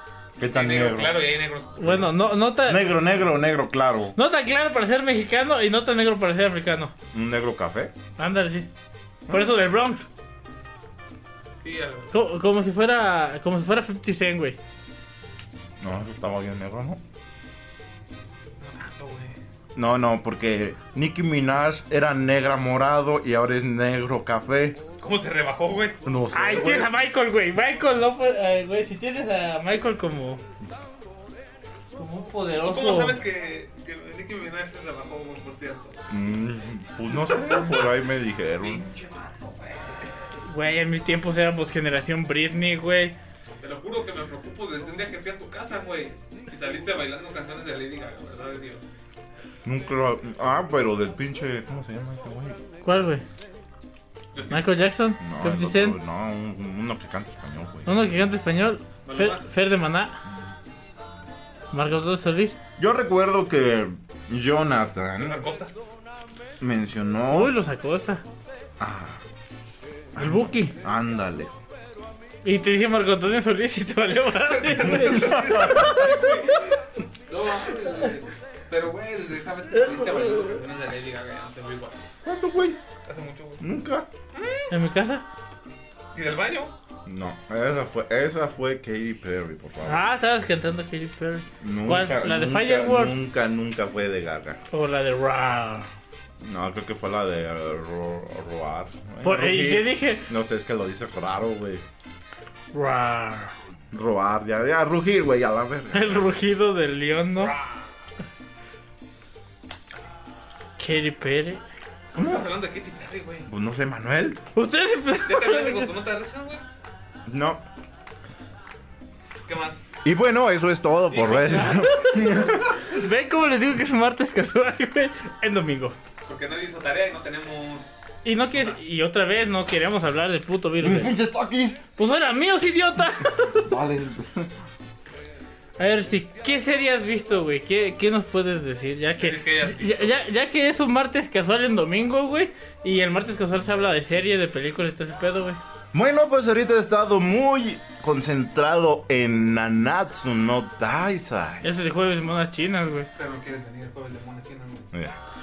¿Qué Hay tan negro, negro? claro, y hay negros. Bueno, no, no tan, Negro, negro, negro, claro. no tan claro para ser mexicano y no tan negro para ser africano. ¿Un negro café? Ándale, sí. Por eso del Bronx. Sí, algo. Co- como si fuera, como si fuera 50 Cent, güey. No, eso estaba bien negro, ¿no? No tanto, güey. No, no, porque Nicki Minaj era negra morado y ahora es negro café. ¿Cómo se rebajó, güey? No sé. Ay, güey. tienes a Michael, güey. Michael no puede. ay, Güey, si tienes a Michael como. Como un ¿Tú poderoso. cómo sabes que, que Nicki Minaj se rebajó, güey, por cierto? Mm, pues no sé, por ahí me dijeron. Pinche vato, güey. Güey, en mis tiempos éramos generación Britney, güey. Te lo juro que me preocupo desde un día que fui a tu casa, güey. Y saliste bailando canciones de Lady Gaga, ¿verdad, de Dios? Nunca. lo- Ah, pero del pinche. ¿Cómo se llama este güey? ¿Cuál, güey? Yo sí. Michael Jackson, No, 50 el otro, Cent, no un- uno que canta español, güey. uno que canta español, Vale, Fer, va. Fer de Maná, Marcos Dos Solís. Yo recuerdo que César Jonathan Costa. mencionó. Uy, los acosa. Ah, El Buki. ándale. Y te dije Marco Antonio Solís y te valió madre, güey. No, güey. pero, güey, desde esa vez que saliste bailando canciones de Lady Gaga, ya no te veo igual. ¿Cuánto, güey? Hace mucho, güey. Nunca. En mi casa. ¿Y del baño? No, esa fue, esa fue Katy Perry, por favor. Ah, estabas cantando Katy Perry. Nunca, ¿cuál? ¿La de nunca, Fireworks? Nunca, nunca fue de Gaga. O la de Raw. No, creo que fue la de eh, Ro- Roar. Por- Ay, ¿y no, qué dije? No sé, es que lo dice raro, güey. Raw. robar, ya, ya rugir, güey, a la verga. El rugido del león, ¿no? Katy Perry. ¿Cómo estás hablando de Katy Perry, güey? Pues no sé, Manuel. Ustedes ¿Ya te hablaste con tu nota de risas, güey? No. ¿Qué más? Y bueno, eso es todo por Resident ven cómo les digo que es martes casual, güey. El domingo. Porque nadie hizo tarea y no tenemos. Y no que y otra vez no queríamos hablar del puto virus. Mis güey. pinches toquis. Pues era míos, idiota. Dale. A ver, sí, ¿qué serie has visto, güey? ¿Qué, qué nos puedes decir? Ya que, Series que hayas ya, ya- ya que es un martes casual en domingo, güey. Y el martes casual se habla de series, de películas y todo ese pedo, güey. Bueno, pues ahorita he estado muy concentrado en Nanatsu no Taisai. Ese de jueves monas chinas, güey. Pero no quieres venir el jueves de Mona China, güey. Ya.